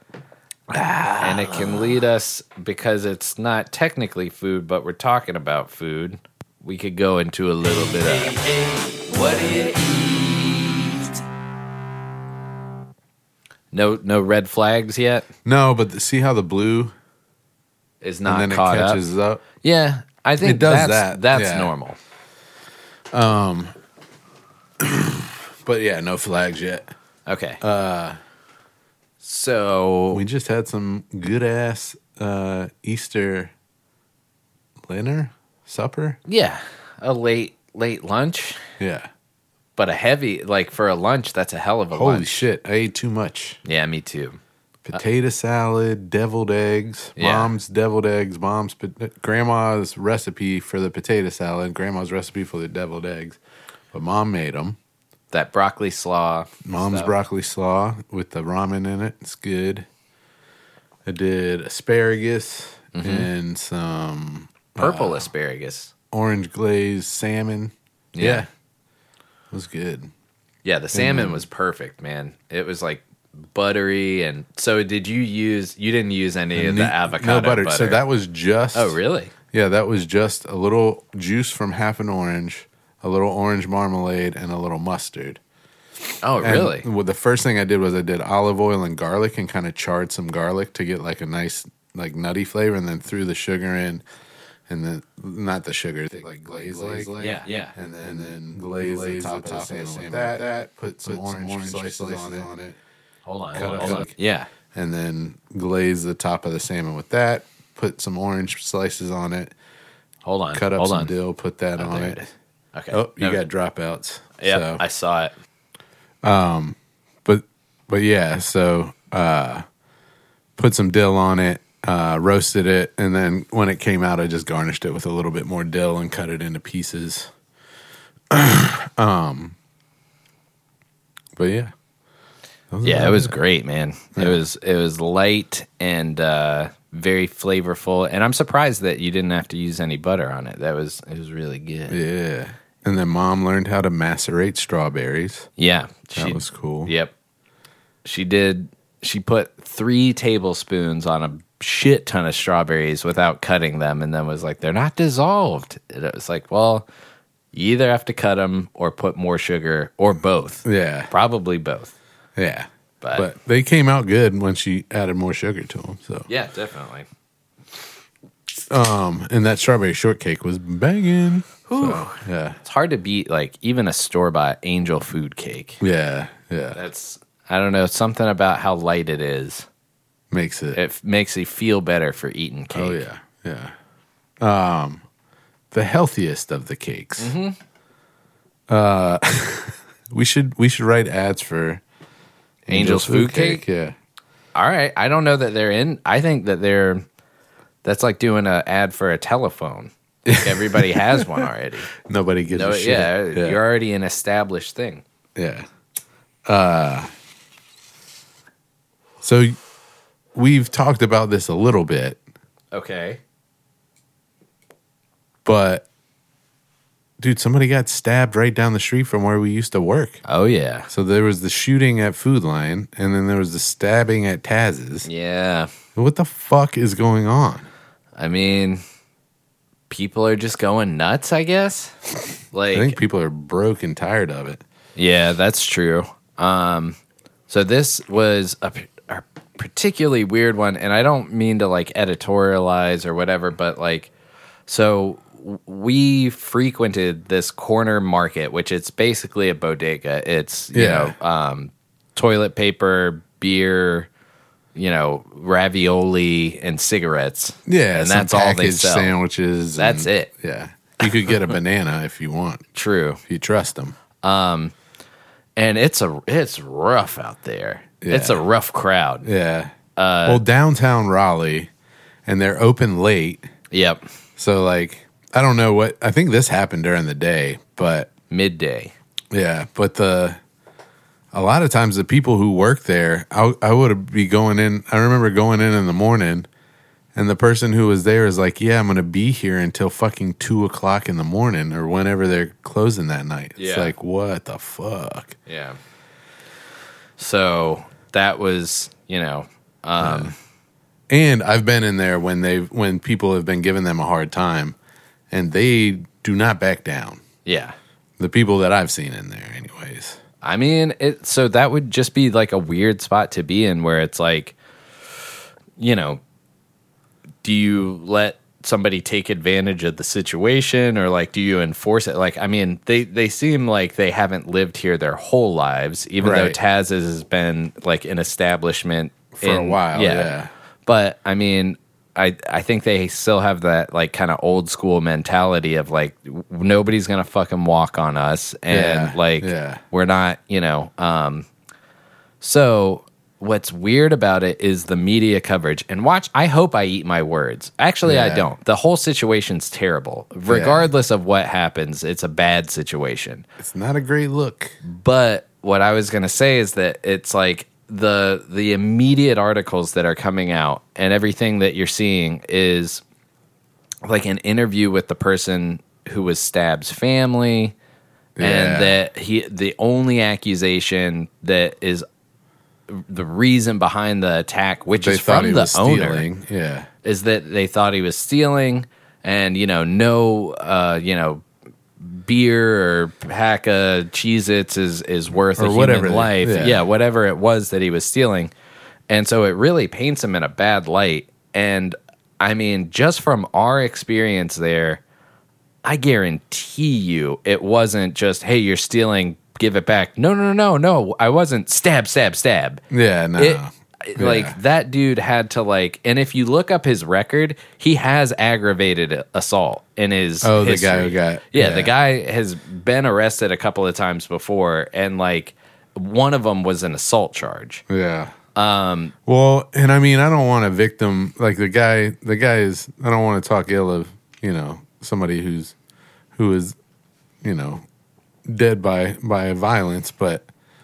Ah. and it can lead us because it's not technically food but we're talking about food we could go into a little bit of what do you eat no no red flags yet No, but the, see how the blue is and not then it caught up catches up. yeah i think It does that's, that, that's yeah. normal But yeah, no flags yet. okay uh so We just had some good ass uh, Easter dinner supper. Yeah, a late late lunch, Yeah. but a heavy like for a lunch. That's a hell of a Holy lunch. shit! I ate too much. Yeah, me too. Potato salad, deviled eggs, Yeah. mom's deviled eggs, mom's pot- grandma's recipe for the potato salad, grandma's recipe for the deviled eggs, but mom made them. That broccoli slaw. uh, Mom's uh, stuff. broccoli slaw with the ramen in it. It's good. I did asparagus Mm-hmm. and some purple asparagus. orange glazed salmon. Yeah. It was good. Yeah, the salmon was perfect, man. It was like buttery and so did you use you didn't use any of the Ne- avocado butter. So that was just Oh, really? Yeah, that was just a little juice from half an orange, a little orange marmalade, and a little mustard. Oh, And really? Well, the first thing I did was I did olive oil and garlic and kind of charred some garlic to get like a nice like nutty flavor, and then threw the sugar in, and then not the sugar, like glaze, glaze, Yeah, yeah. and then, and then glaze, the top, top salmon with that, that, put some orange, slices, on it. Hold on. Cut Hold it on. like- Yeah. and then glaze the top of the salmon with that. Put some orange slices on it. Hold on. Cut up hold some on. dill. Put that Uh, on Oh, there it it. is. Okay. Oh, you No, got dropouts. Yeah, So- I saw it. but but yeah. So uh, put some dill on it. Uh, roasted it, and then when it came out, I just garnished it with a little bit more dill and cut it into pieces. um, but yeah, Mm-hmm. Yeah, it was great, man. It was it was light and uh, very flavorful, and I'm surprised that you didn't have to use any butter on it. That was it was really good. Yeah, yeah. And then mom learned how to macerate strawberries. That she- was cool. Yep, she did. She put three tablespoons on a shit ton of strawberries without cutting them, and then was like, "They're not dissolved." And it was like, well, you either have to cut them or put more sugar or both. Yeah, Probably both. Yeah. But- But, they came out good when she added more sugar to them. So, Yeah, definitely. Um, and that strawberry shortcake was banging. So, yeah. It's hard to beat like even a store bought angel food cake. Yeah. Yeah. That's I don't know something about how light it is. Makes it. Oh, It f- makes you feel better for eating cake. oh, yeah. Yeah. Um, the healthiest of the cakes. Uh, Mm-hmm. we should we should write ads for Angel's Food Cake? Yeah, All right. I don't know that they're in. I think that they're. That's like doing an ad for a telephone. Like, everybody has one already. nobody gives No, a shit. yeah, yeah. you're already an established thing. Yeah. Uh, so we've talked about this a little bit, Okay. but dude, somebody got stabbed right down the street from where we used to work. Oh yeah. So there was the shooting at Food Lion, and then there was the stabbing at Taz's. Yeah. What the fuck is going on? I mean, people are just going nuts. I guess. Like I think people are broke and tired of it. Yeah, that's true. Um, so this was a, p- a particularly weird one, and I don't mean to like editorialize or whatever, but like, so w- we frequented this corner market, which it's basically a bodega. It's you Yeah. know, um, toilet paper, beer, you know, ravioli, and cigarettes. Yeah, and some that's all they packaged sell. Sandwiches. That's and- it. Yeah, you could get a banana if you want, True. if you trust them. and it's a it's rough out there. Yeah. It's a rough crowd. Yeah. Uh, well, downtown Raleigh, and they're open late. Yep. So, like, I don't know what, I think this happened during the day, but Midday. yeah, but the, a lot of times the people who work there, I, I would be going in, I remember going in in the morning, and the person who was there is like, yeah, I'm going to be here until fucking two o'clock in the morning or whenever they're closing that night. It's Yeah. like, what the fuck? Yeah. So that was, you know, um, And I've been in there when they when people have been giving them a hard time, and they do not back down. yeah. The people that I've seen in there, anyways. I mean, it. So that would just be like a weird spot to be in, where it's like, you know, do you let somebody take advantage of the situation, or like, do you enforce it? Like, I mean, they they seem like they haven't lived here their whole lives, even though Right. Taz has been like an establishment For a in- while, yeah. But I mean, I I think they still have that like kind of old school mentality of like w- nobody's gonna fucking walk on us, and Yeah, like yeah. we're not, you know. Um, so what's weird about it is the media coverage. And watch, I hope I eat my words. Actually, I Yeah. don't. The whole situation's terrible. Regardless of what happens, it's a bad situation. It's not a great look. But what I was gonna say is that it's like the the immediate articles that are coming out and everything that you're seeing is like an interview with the person who was Stab's family, Yeah. and that he the only accusation that is the reason behind the attack, which They is thought from he the was owner, stealing. Yeah, is that they thought he was stealing and you know no uh you know beer or pack of Cheez Its is is worth Or a whatever, human life. yeah. Yeah. whatever it was that he was stealing. And so it really paints him in a bad light. And I mean, just from our experience there, I guarantee you it wasn't just, hey, you're stealing, give it back. No, no, no, no, no. I wasn't stab, stab, stab yeah, no, it, Oh, Yeah. like that dude had to like and if you look up his record he has aggravated a- assault in his Oh, the history. guy who got- yeah, yeah. the guy has been arrested a couple of times before and like one of them was an assault charge yeah. Um. Well, and I mean, I don't want a victim like the guy. The guy is. I don't want to talk ill of you know somebody who's who is you know dead by by violence but